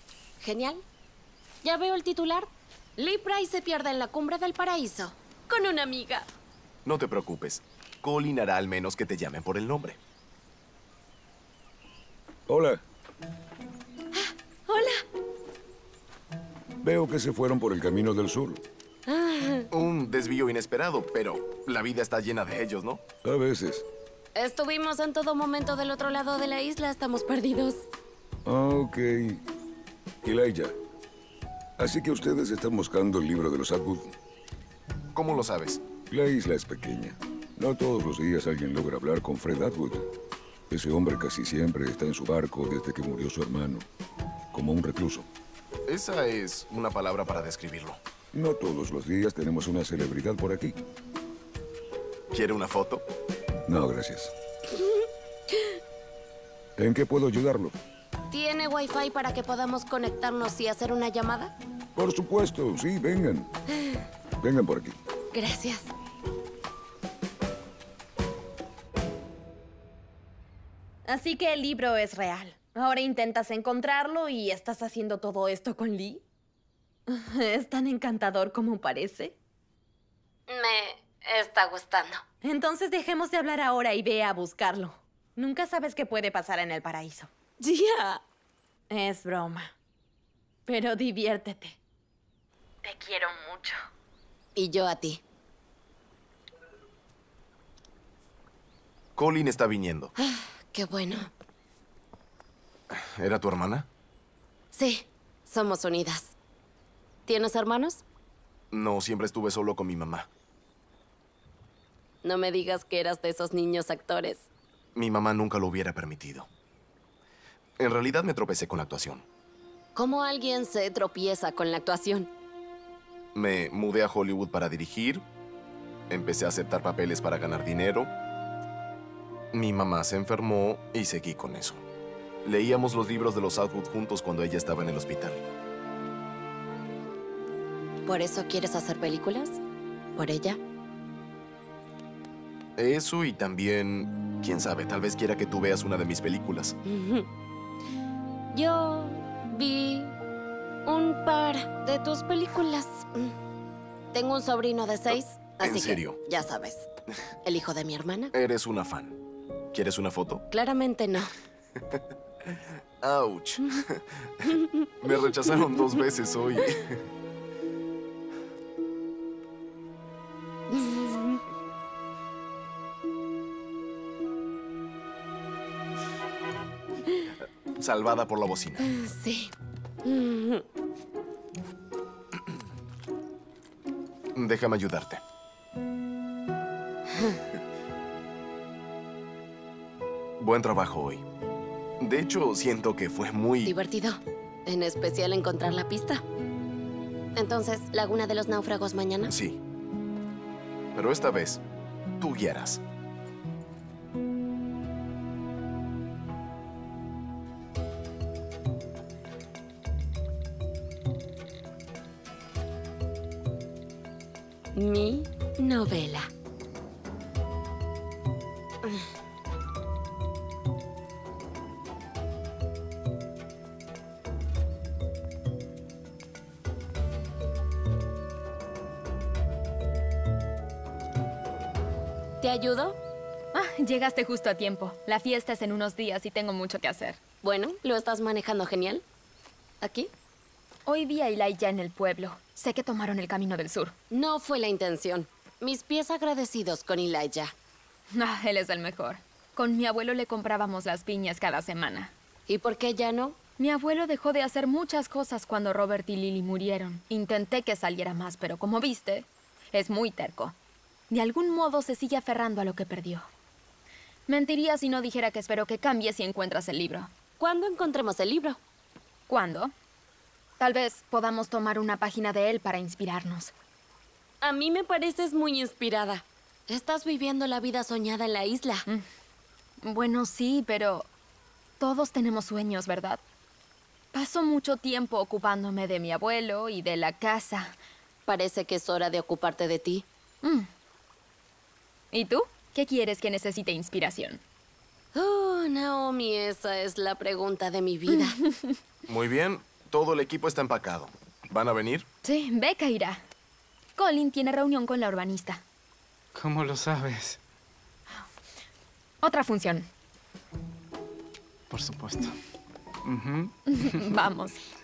Genial. Ya veo el titular. Lee Price se pierde en la cumbre del paraíso. Con una amiga. No te preocupes. Colin hará al menos que te llamen por el nombre. Hola, Hola. veo que se fueron por el camino del sur. Un desvío inesperado, pero la vida está llena de ellos, ¿no? A veces. Estuvimos en todo momento del otro lado de la isla. Estamos perdidos. Ok. Elijah. Así que ustedes están buscando el libro de los Atwood. ¿Cómo lo sabes? La isla es pequeña. No todos los días alguien logra hablar con Fred Atwood. Ese hombre casi siempre está en su barco desde que murió su hermano. Como un recluso. Esa es una palabra para describirlo. No todos los días tenemos una celebridad por aquí. ¿Quiere una foto? No, gracias. ¿En qué puedo ayudarlo? ¿Tiene wifi para que podamos conectarnos y hacer una llamada? Por supuesto, sí, vengan. Vengan por aquí. Gracias. Así que el libro es real. Ahora intentas encontrarlo y estás haciendo todo esto con Lee. ¿Es tan encantador como parece? Me está gustando. Entonces dejemos de hablar ahora y ve a buscarlo. Nunca sabes qué puede pasar en el paraíso. Ya. Es broma. Pero diviértete. Te quiero mucho. Y yo a ti. Colin está viniendo. Qué bueno. ¿Era tu hermana? Sí, somos unidas. ¿Tienes hermanos? No, siempre estuve solo con mi mamá. No me digas que eras de esos niños actores. Mi mamá nunca lo hubiera permitido. En realidad me tropecé con la actuación. ¿Cómo alguien se tropieza con la actuación? Me mudé a Hollywood para dirigir. Empecé a aceptar papeles para ganar dinero. Mi mamá se enfermó y seguí con eso. Leíamos los libros de los Outwood juntos cuando ella estaba en el hospital. ¿Por eso quieres hacer películas? ¿Por ella? Eso y también, quién sabe, tal vez quiera que tú veas una de mis películas. Yo vi un par de tus películas. Tengo un sobrino de seis, ¿En así que serio? ya sabes. El hijo de mi hermana. Eres una fan. ¿Quieres una foto? Claramente no. ¡Auch! Me rechazaron dos veces hoy. Salvada por la bocina. Sí. Déjame ayudarte. Buen trabajo hoy. De hecho, siento que fue muy... Divertido. En especial encontrar la pista. Entonces, ¿Laguna de los Náufragos mañana? Sí. Pero esta vez, tú guiarás. Novela. ¿Te ayudo? Ah, llegaste justo a tiempo. La fiesta es en unos días y tengo mucho que hacer. Bueno, lo estás manejando genial. ¿Aquí? Hoy vi a Elijah en el pueblo. Sé que tomaron el camino del sur. No fue la intención. Mis pies agradecidos con Elijah. Ah, él es el mejor. Con mi abuelo le comprábamos las piñas cada semana. ¿Y por qué ya no? Mi abuelo dejó de hacer muchas cosas cuando Robert y Lily murieron. Intenté que saliera más, pero como viste, es muy terco. De algún modo se sigue aferrando a lo que perdió. Mentiría si no dijera que espero que cambies si encuentras el libro. ¿Cuándo encontremos el libro? ¿Cuándo? Tal vez podamos tomar una página de él para inspirarnos. A mí me pareces muy inspirada. Estás viviendo la vida soñada en la isla. Mm. Bueno, sí, pero todos tenemos sueños, ¿verdad? Paso mucho tiempo ocupándome de mi abuelo y de la casa. Parece que es hora de ocuparte de ti. Mm. ¿Y tú? ¿Qué quieres que necesite inspiración? Oh, Naomi, esa es la pregunta de mi vida. Muy bien, todo el equipo está empacado. ¿Van a venir? Sí, Becca irá. Colin tiene reunión con la urbanista. ¿Cómo lo sabes? Otra función. Por supuesto. Vamos.